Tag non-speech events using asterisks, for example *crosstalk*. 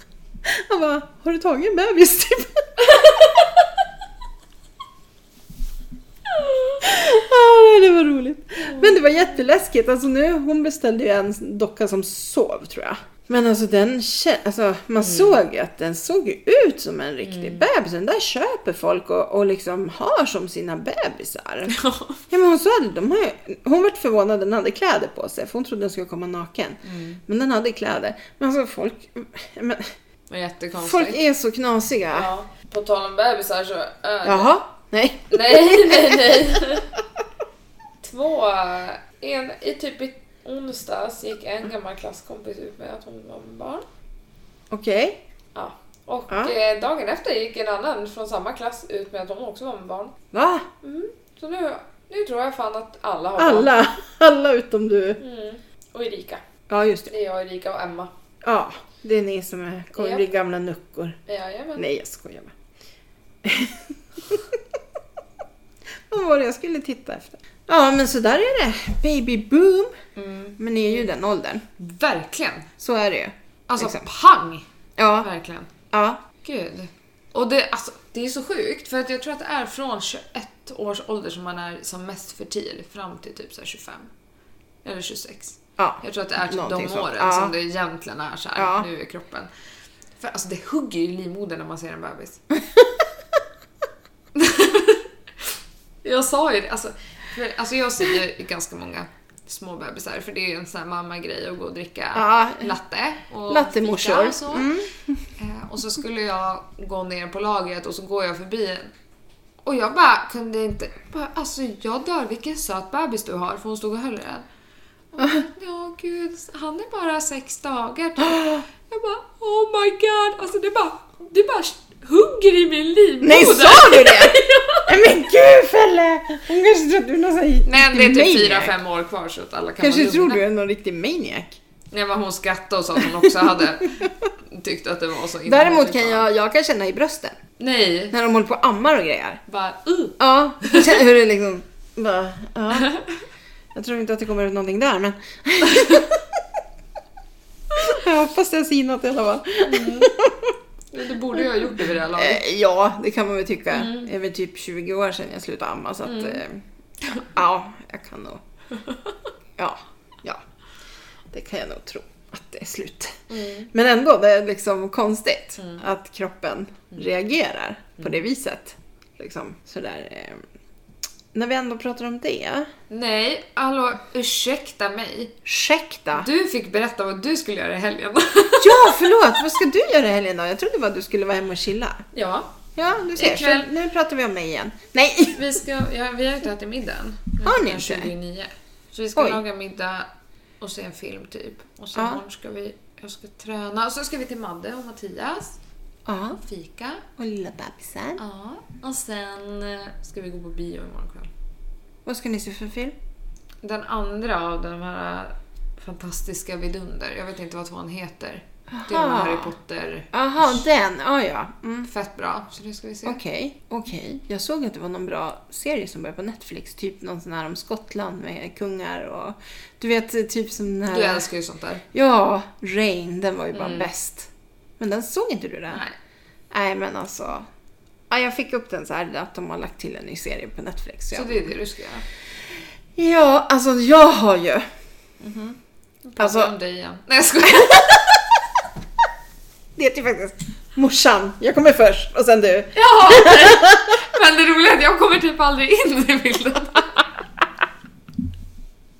Han bara, har du tagit en bebis typ? Ah, det var roligt. Men det var jätteläskigt. Alltså nu, hon beställde ju en docka som sov tror jag. Men alltså den kä- alltså, man såg ju att den såg ju ut som en riktig bebis. Den där köper folk och, och liksom har som sina bebisar. *laughs* Ja. Ja, men hon sa det, de har, ju- hon vart förvånad, den hade kläder på sig för hon trodde den skulle komma naken. Men den hade kläder. Men alltså folk, men, Men jättekonstigt. folk är så knasiga. Ja. På tal om bebisar så... Äh, Jaha, nej. Nej, nej, nej. Två... En, i typ i onsdags gick Mm. en gammal klasskompis ut med att hon var med barn. Okej. Ja. Och Ja. eh, dagen efter gick en annan från samma klass ut med att hon också var med barn. Va? Mm. Så nu, nu tror jag fan att alla har barn. Alla, alla utom du. Mm. Och Erika. Ja, just det. Det är jag, Erika och Emma. Ja, det är ni som är, kommer Ja. bli gamla nuckor. Jajamän. Nej, jag skojar bara. *laughs* Vad var det jag skulle titta efter? Ja, men så där är det. Baby boom. Mm. Men ni är ju i den åldern. Verkligen! Så är det ju. Alltså Exakt. pang! Ja, Verkligen. ja. Gud. Och det, alltså, det är så sjukt för att jag tror att det är från 21 års ålder som man är som mest fertil fram till typ så här 25. Eller 26. Ja. Jag tror att det är typ Någonting de sånt. åren Ja. som det egentligen är så här, Ja. nu är kroppen. För alltså det hugger ju i livmodern när man ser *laughs* en bebis. jag sa ju det. Alltså, för, alltså jag ser ju ganska många små bebisar för det är ju en sån här mamma-grej att gå och dricka Ja. Mm. latte. Och Lattemorsor. fika Och, så. Eh, och så skulle jag gå ner på lagret och så går jag förbi en. Och jag bara kunde inte... Bara, alltså jag dör, vilken söt bebis du har. För hon stod och höll i den. Och jag bara, Ja gud, han är bara sex dagar typ. Jag bara oh my god, alltså det bara, det bara hugger i min livmoder. Nej, sa *laughs* du det? Nej men gud Felle! Hon kanske tror att du är någon sån här Men det är riktig typ fyra maniac. fem år kvar så att alla kan Kanske vara tror lugna. du är någon riktig maniac. Nej men hon skrattade och sa att hon också hade tyckt att det var så himla Däremot härligt. kan jag, jag kan känna i brösten. Nej, När de håller på och ammar och grejer. bara uh. *laughs* Ja, jag känner hur det liksom bara, ja. Jag tror inte att det kommer ut någonting där men. *laughs* Jag hoppas det har sinat i alla fall. Det borde jag ha gjort det vid det här laget. Eh, ja, det kan man väl tycka. Mm. Det är väl typ 20 år sedan jag slutade amma så att eh, ja, jag kan nog. *laughs* Ja, ja. Det kan jag nog tro att det är slut. Mm. Men ändå, det är liksom konstigt att kroppen Mm. reagerar på det viset. Liksom sådär. Eh, när vi ändå pratar om det. Nej, hallå ursäkta mig. Ursäkta! Du fick berätta vad du skulle göra i helgen. Ja, förlåt! Vad ska du göra i helgen då? Jag trodde bara du skulle vara hemma och chilla. *laughs* ja, Ja, du ser. Ikväll. Så, nu pratar vi om mig igen. Nej! vi, ska, ja, vi har inte ätit middag än. Nu är Har ni klockan inte? 29. Så vi ska Oj. laga middag och se en film typ. Och sen Ja. imorgon ska vi, jag ska träna. Och sen ska vi till Madde och Mattias. Ja, Fika. och lilla bebisen. Ja. Och sen eh, ska vi gå på bio imorgon kväll. Vad ska ni se för film? Den andra av de här eh, fantastiska vidunder. Jag vet inte vad tvåan heter. Det är Aha. med Harry Potter. Jaha, den. Ah, ja, mm. Fett bra. Så det ska vi se. Okej, okej. Jag såg att det var någon bra serie som började på Netflix. Typ någon sån här om Skottland med kungar och... Du vet, typ som den här... Du älskar ju sånt där. Ja, Rain. Den var ju bara bäst. Men den såg inte du den? Nej. Mm. Nej, men alltså... Ja, jag fick upp den så här att de har lagt till en ny serie på Netflix. Så Så jag... det är det du ska göra. Ja, alltså jag har ju... Mhm. Alltså... Alltså, Om dig igen. Nej jag skojar. det är typ faktiskt morsan. Jag kommer först och sen du. *laughs* Ja, *laughs* men det roliga är att jag kommer typ aldrig in i *laughs* bilden.